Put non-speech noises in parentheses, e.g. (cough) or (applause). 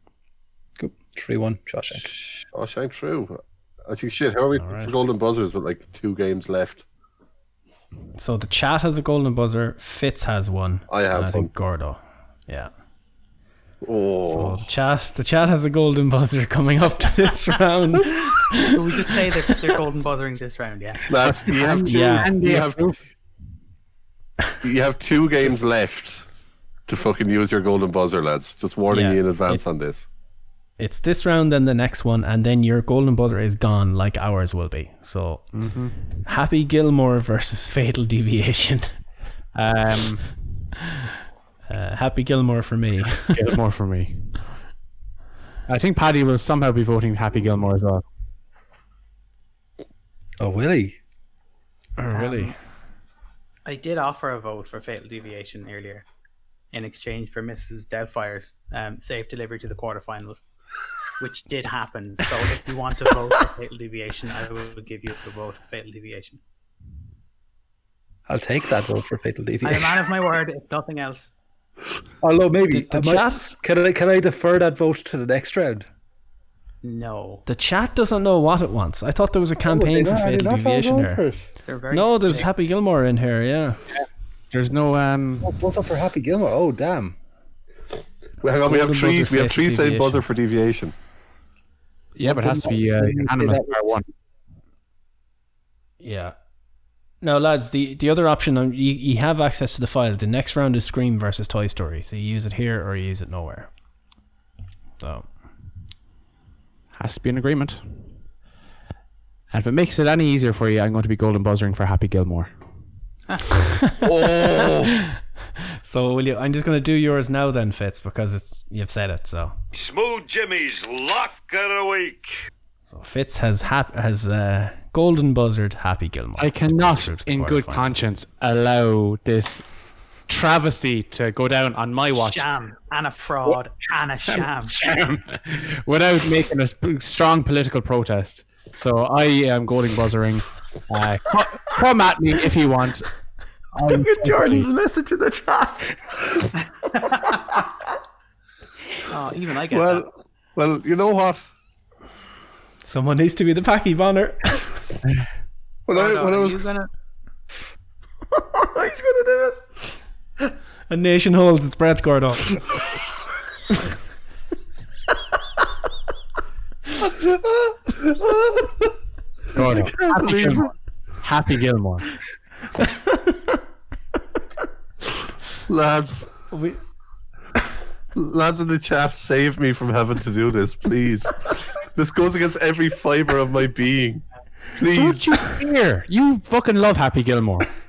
Cool. 3 1 Shawshank. Shawshank true. I think shit. How are we for golden buzzers with like two games left? So the chat has a golden buzzer. Fitz has one. I have and I one. think Gordo. Yeah. Oh, The chat, the chat has a golden buzzer (laughs) coming up to this round. But we just say they're, they're golden buzzering this round, yeah. (laughs) that's you have two. Yeah. You have you (laughs) have two games left to fucking use your golden buzzer, lads. Just warning Yeah, you in advance it's- on this. It's this round, then the next one, and then your golden buzzer is gone, like ours will be. So, Happy Gilmore versus Fatal Deviation. (laughs) Um, Uh, Happy Gilmore for me. Gilmore for me. I think Paddy will somehow be voting Happy Gilmore as well. Oh, Willie. really? I did offer a vote for Fatal Deviation earlier in exchange for Mrs. Doubtfire's um, safe delivery to the quarterfinals, which did happen. So if you want to vote for Fatal Deviation, I will give you a vote for Fatal Deviation. I'll take that vote for Fatal I'm a Deviation. man of my word, if nothing else. (laughs) Although maybe The- the I might- chat- can I can I defer that vote to the next round? No. The chat doesn't know what it wants. I thought there was a campaign for Fatal Deviation here. They're very No, there's Happy Gilmore in here, yeah. There's no um. What's up for Happy Gilmore? Oh damn! We, hang on, we have Golden three. buzzer We have for three same deviation. buzzer (laughs) for deviation. Yeah, but it has to be uh, unanimous by one. Yeah. Now, lads, the, the other option, um, you, you have access to the file. The next round is Scream versus Toy Story. So you use it here or you use it nowhere. So, Has to be an agreement. And if it makes it any easier for you, I'm going to be golden buzzering for Happy Gilmore. Oh. (laughs) so will you? I'm just going to do yours now, then, Fitz, because it's you've said it. So, (laughs) Smooth Jimmy's lock of the week. so Fitz has hap- has uh, golden buzzard Happy Gilmore. I cannot, Through to the in good quarterfinals. conscience, allow this travesty to go down on my watch sham and a fraud and a sham. (laughs) without making a sp- strong political protest. So I am golden buzzering. Uh, co- come at me if you want. Look at Jordan's message in the chat. Oh, even I get that. Well, well, you know what? Someone needs to be the Packy Bonner. He's When I, when I Are was you gonna? going to do it. A nation holds its breath, Gordo. Gordon. Happy believe Gilmore. Happy Gilmore. lads, We- lads in the chat, save me from having to do this, please. this goes against every fiber of my being. Don't Please, you fear? You fucking love Happy Gilmore.